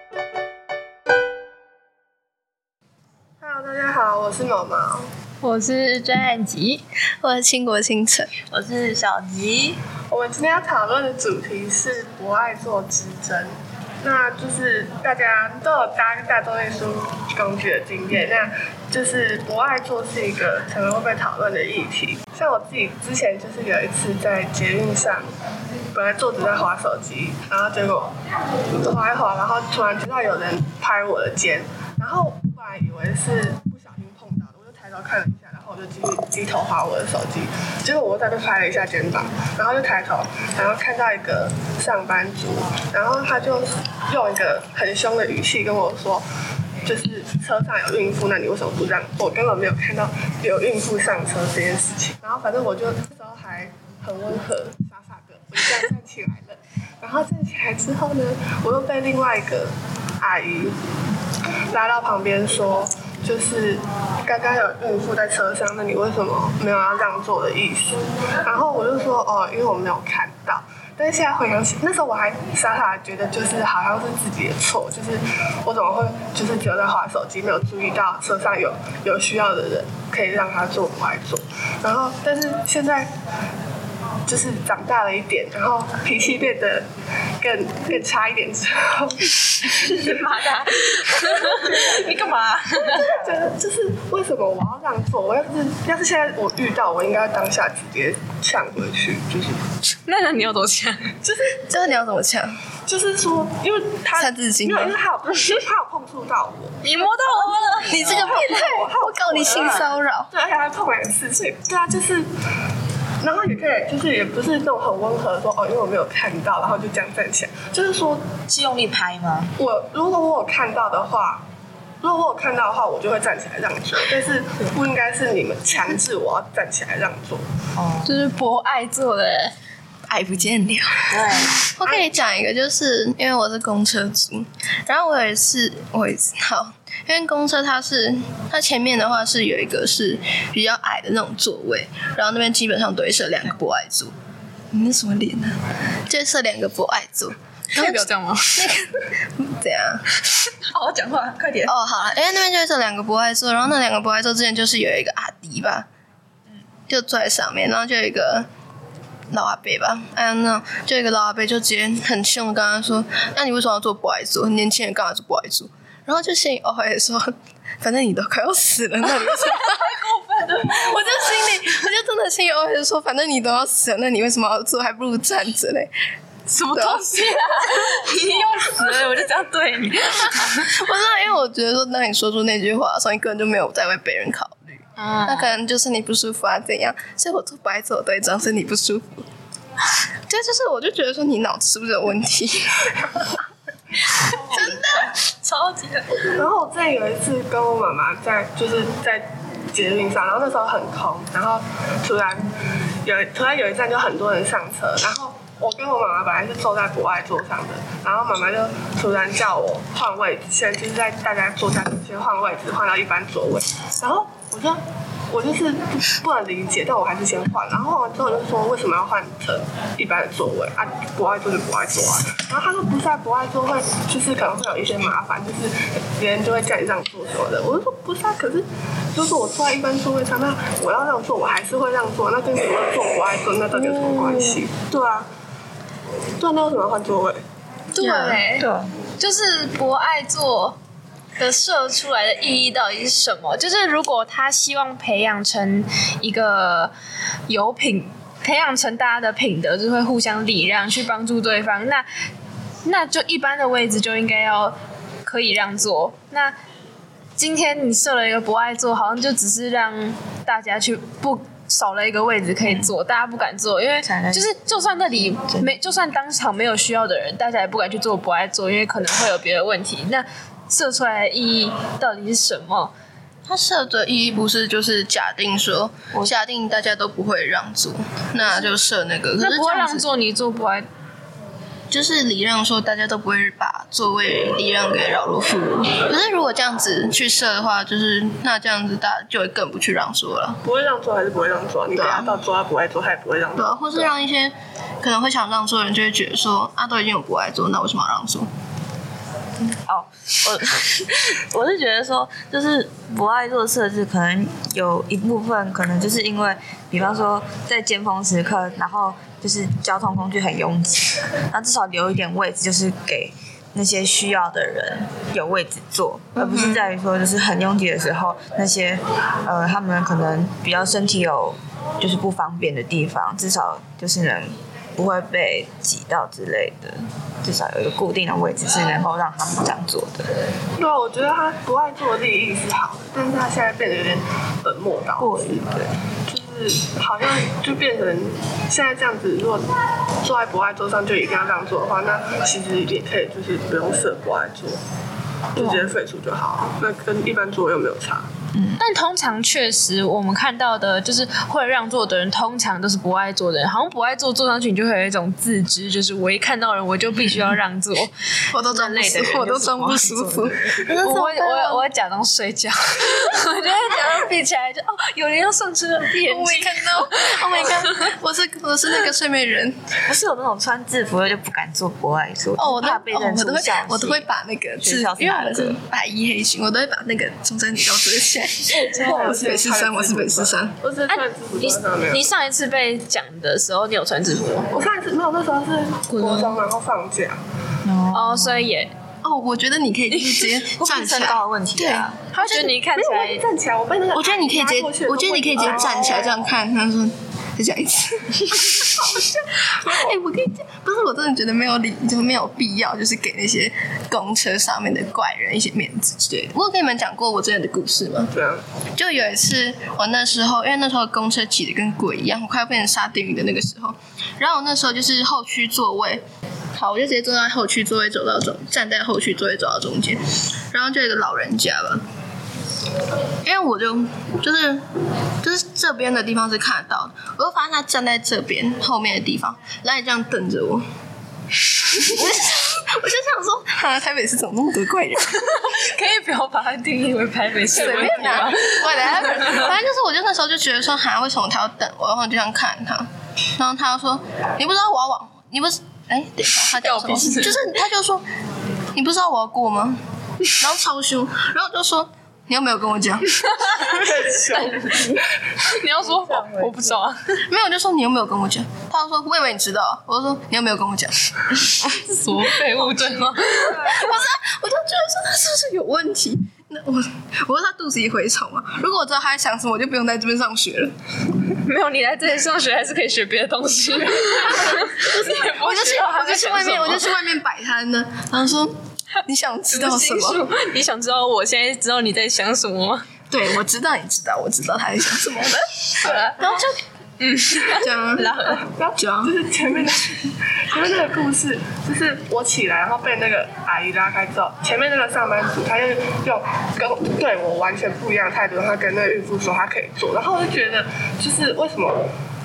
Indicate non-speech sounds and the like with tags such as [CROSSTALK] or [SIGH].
Hello，大家好，我是毛毛。我是专辑，我是倾国倾城，我是小吉。我们今天要讨论的主题是不爱做之争，那就是大家都有搭大众运输工具的经验，那就是不爱做是一个常常会被讨论的议题。像我自己之前就是有一次在捷运上，本来坐着在划手机，然后结果划一划，然后突然听到有人拍我的肩，然后我本来以为是不小心碰到的，我就抬头看了一下，然后我就继续低头划我的手机，结果我又再被拍了一下肩膀，然后就抬头，然后看到一个上班族，然后他就用一个很凶的语气跟我说。就是车上有孕妇，那你为什么不让？我根本没有看到有孕妇上车这件事情。然后反正我就那时候还很温和，傻傻的，我就这样站起来了。然后站起来之后呢，我又被另外一个阿姨拉到旁边说，就是刚刚有孕妇在车上，那你为什么没有要让座的意思？然后我就说哦，因为我没有看到。但是现在回想起，那时候我还傻傻的觉得，就是好像是自己的错，就是我怎么会就是只有在划手机，没有注意到车上有有需要的人可以让他坐，我来坐。然后，但是现在就是长大了一点，然后脾气变得更更差一点之后，妈的， [LAUGHS] 你干嘛？觉得就是为什么我要让座？我要是要是现在我遇到，我应该当下直接呛回去，就是那那你要多想，就是这你要怎么抢？就是说，因为他三字经没吗有，因为他有他有碰触到我。你摸到我 [LAUGHS] 了，你这个变态，我告你性骚扰。对，而且还碰两次，所以对啊，就是，然后也可以，就是也不是那种很温和的说哦，因为我没有看到，然后就这样站起来，就是说是用力拍吗？我如果我有看到的话，如果我有看到的话，我就会站起来让座，但是不应该是你们强制我要站起来让座。哦，就是博爱做的，爱不见了。对，我可以讲一个，就是因为我是公车族，然后我也是我也知道，因为公车它是它前面的话是有一个是比较矮的那种座位，然后那边基本上都会设两个博爱座。你那什么脸呢、啊？就会设两个博爱座。然后不要这样吗？怎样？好好讲话，快点。哦，好，因为那边就是有两个博爱座，然后那两个博爱座之前就是有一个阿迪吧，就坐在上面，然后就有一个老阿伯吧，哎呀，那就有一个老阿伯就直接很凶的跟他说：“那你为什么要做博爱座？年轻人干嘛做博爱座？”然后就心里哦，也说：“反正你都快要死了，那你为什么？”我就心里，我就真的心里 OS 说，反正你都要死了，那你为什么要做？还不如站着嘞。什么东西啊！ [LAUGHS] 你要死了，我就这样对你。不是，因为我觉得说，当你说出那句话的时候，你根本就没有在为别人考虑。啊那可能就是你不舒服啊，怎样？所以我做白走对装身体不舒服。 [LAUGHS] 对，就是我就觉得说你脑子是不是有问题？ [LAUGHS] 超级的，然后我之前有一次跟我妈妈在就是在捷运上，然后那时候很空，然后突然有突然有一站就很多人上车，然后我跟我妈妈本来是坐在国外座上的，然后妈妈就突然叫我换位置，现在就是在大家坐下先换位置，换到一般座位，然后我就。我就是不不能理解，但我还是先换。然后换完之后我就说为什么要换成一般的座位啊？不爱坐就不爱坐啊。然后他说不是啊，不爱坐会就是可能会有一些麻烦，就是别人就会叫你让座什么的。我就说不是啊，可是如果我坐在一般座位上，那我要让座我还是会让座，那跟什么坐不爱坐那到底有什么关系？嗯对啊，对啊，那为什么要换座位？对，啊就是博爱座的设出来的意义到底是什么？就是如果他希望培养成一个有品，培养成大家的品德，就是会互相礼让，去帮助对方，那那就一般的位置就应该要可以让座。那今天你设了一个博爱座，好像就只是让大家去不。少了一个位置可以坐，大家不敢坐，因嗯为就是就算那里没，就算当场没有需要的人，大家也不敢去做不爱做，因为可能会有别的问题。那设出来的意义到底是什么？它设的意义不是就是假定说，假定大家都不会让座，那就设那个。可那是不会这样让子座，你做不爱就是礼让说大家都不会把座位礼让给扰弱妇孺。可是如果这样子去设的话，就是那这样子大家就会更不去让座了。不会让座还是不会让座？你给对啊他到桌，他不爱做，他也不会让对座。啊，或是让一些可能会想让座的人就会觉得说，啊，都已经有不爱做，那为什么要 [LAUGHS] 让座？哦，我 [LAUGHS] 我是觉得说，就是不爱做设置，可能有一部分可能就是因为，比方说在尖峰时刻，然后就是交通工具很拥挤，那至少留一点位置，就是给那些需要的人有位置坐，而不是在于说就是很拥挤的时候，那些呃他们可能比较身体有就是不方便的地方，至少就是能。不会被挤到之类的，至少有一个固定的位置是能够让他们这样做的。对啊，我觉得他不爱做的利益是好的，但是他现在变得有点本末倒过置于对，就是好像就变成现在这样子，如果坐在博爱桌上就一定要这样做的话，那其实也可以就是不用设博爱桌，啊就直接废除就好。那跟一般桌又没有差。但通常确实，我们看到的就是会让座的人，通常都是不爱坐的人。好像不爱坐，坐上去你就会有一种自知，就是我一看到人，我就必须要让座。我都装不舒 [LAUGHS] 服我都装不舒服。我会我会我会假装睡觉， [LAUGHS] 我就会假装闭起来，就哦，有人要上车了，闭眼 Oh 睛 my。god, no! Oh my [LAUGHS] god! [LAUGHS] 我是我是那个睡美人不是有那种穿制服的就不敢做博爱做，哦，我就都怕被哦认我出都会校我都系会把那个学字校，是因为哪我们个是白衣黑心，我都会把那个中山女都折起来。 [LAUGHS] 我是北师生，我是北师生。我只是穿制服你桌上没有啊你。上一次被讲的时候，你有穿制服吗？我上一次没有，那时候是国中，然后放假。哦，所以也，哦，我觉得你可以就是直接 [LAUGHS] 不是站起身来。高的问题啊。他觉得你看没起有，我来也站起来，我被那个我觉得你可以直压接过去，的我觉得你可以直接位置站起来这样看。他说，再讲 [LAUGHS] 一次。哎、我跟你讲，不是，我真的觉得没有理，就没有必要，就是给那些公车上面的怪人一些面子之类的。我有跟你们讲过我之前的故事吗？这样。就有一次，我那时候因为那时候公车挤得跟鬼一样，我快要变成沙丁鱼的那个时候，然后我那时候就是后区座位，好，我就直接坐在后区座位走到中，站在后区座位走到中间，然后就有一个老人家吧，因为我就就是就是这边的地方是看得到的，我就发现他站在这边后面的地方，然后也这样瞪着我，我 [LAUGHS] 就我就想说，啊，台北是怎么那么多怪人？可以不要把它定义为拍美食随问便题拿吗？ [LAUGHS] ，whatever。反正就是，我就那时候就觉得说，哈，为什么他要等我？然后我就想看他，然后他就说，你不知道我要往，你不是，哎，等一下，他讲 [LAUGHS] 什么？要逼死就是他就说，你不知道我要过吗？然后超凶，然后我就说，你又没有跟我讲， [LAUGHS] 你要说我我不知道啊，没有，我就说你又没有跟我讲。他就说，我以为你知道，我就说你又没有跟 [LAUGHS] 我讲。什么废物对吗？不是啊，我就觉得说他是不是有问题？那我我说他肚子里蛔虫啊！如果我知道他在想什么，我就不用在这边上学了。没有，你来这里上学还是可以学别的东 [LAUGHS] 西。你也不我会就去学到他我在就去想外什面，么我就去外面摆摊呢。然后说你想知道什么？？你想知道我现在知道你在想什么吗？对，我知道你知道，我知道他在想什么的。啊然后就嗯，这样然后就是前面的前面那个故事，就是我起来，然后被那个阿姨拉开之后，前面那个上班族他就用跟对我完全不一样的态度，然后跟那个孕妇说他可以做，然后我就觉得就是为什么